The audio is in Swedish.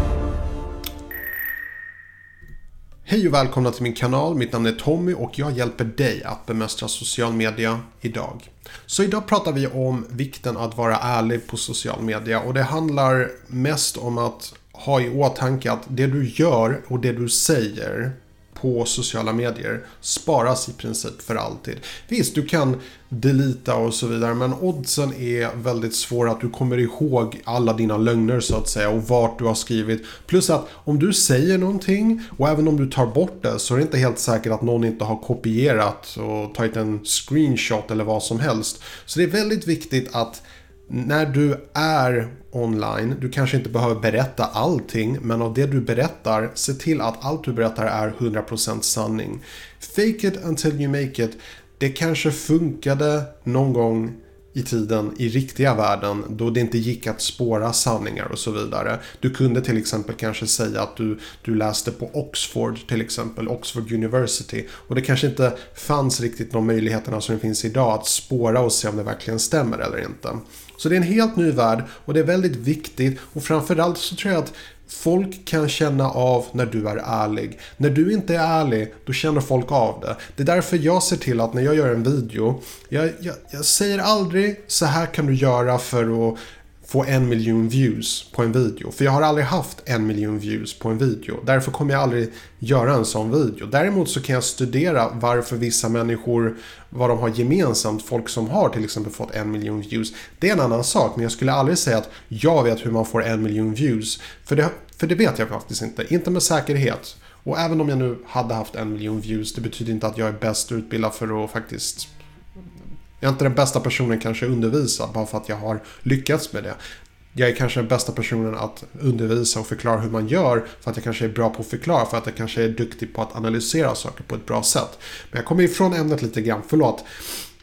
Hej och välkomna till min kanal. Mitt namn är Tommy och jag hjälper dig att bemästra social media idag. Så idag pratar vi om vikten att vara ärlig på social media och det handlar mest om att ha i åtanke att det du gör och det du säger på sociala medier sparas i princip för alltid. Visst, du kan delita och så vidare men oddsen är väldigt svåra att du kommer ihåg alla dina lögner så att säga och vart du har skrivit. Plus att om du säger någonting och även om du tar bort det så är det inte helt säkert att någon inte har kopierat och tagit en screenshot eller vad som helst. Så det är väldigt viktigt att när du är online, du kanske inte behöver berätta allting, men av det du berättar, se till att allt du berättar är 100% sanning. Fake it until you make it. Det kanske funkade någon gång i tiden i riktiga världen då det inte gick att spåra sanningar och så vidare. Du kunde till exempel kanske säga att du, du läste på Oxford till exempel, Oxford University och det kanske inte fanns riktigt de möjligheterna som det finns idag att spåra och se om det verkligen stämmer eller inte. Så det är en helt ny värld och det är väldigt viktigt och framförallt så tror jag att Folk kan känna av när du är ärlig. När du inte är ärlig, då känner folk av det. Det är därför jag ser till att när jag gör en video, jag, jag, jag säger aldrig så här kan du göra för att få en miljon views på en video. För jag har aldrig haft en miljon views på en video. Därför kommer jag aldrig göra en sån video. Däremot så kan jag studera varför vissa människor, vad de har gemensamt, folk som har till exempel fått en miljon views. Det är en annan sak, men jag skulle aldrig säga att jag vet hur man får en miljon views. För det, för det vet jag faktiskt inte. Inte med säkerhet. Och även om jag nu hade haft en miljon views, det betyder inte att jag är bäst utbildad för att faktiskt jag är inte den bästa personen kanske att undervisa bara för att jag har lyckats med det. Jag är kanske den bästa personen att undervisa och förklara hur man gör för att jag kanske är bra på att förklara för att jag kanske är duktig på att analysera saker på ett bra sätt. Men jag kommer ifrån ämnet lite grann, förlåt.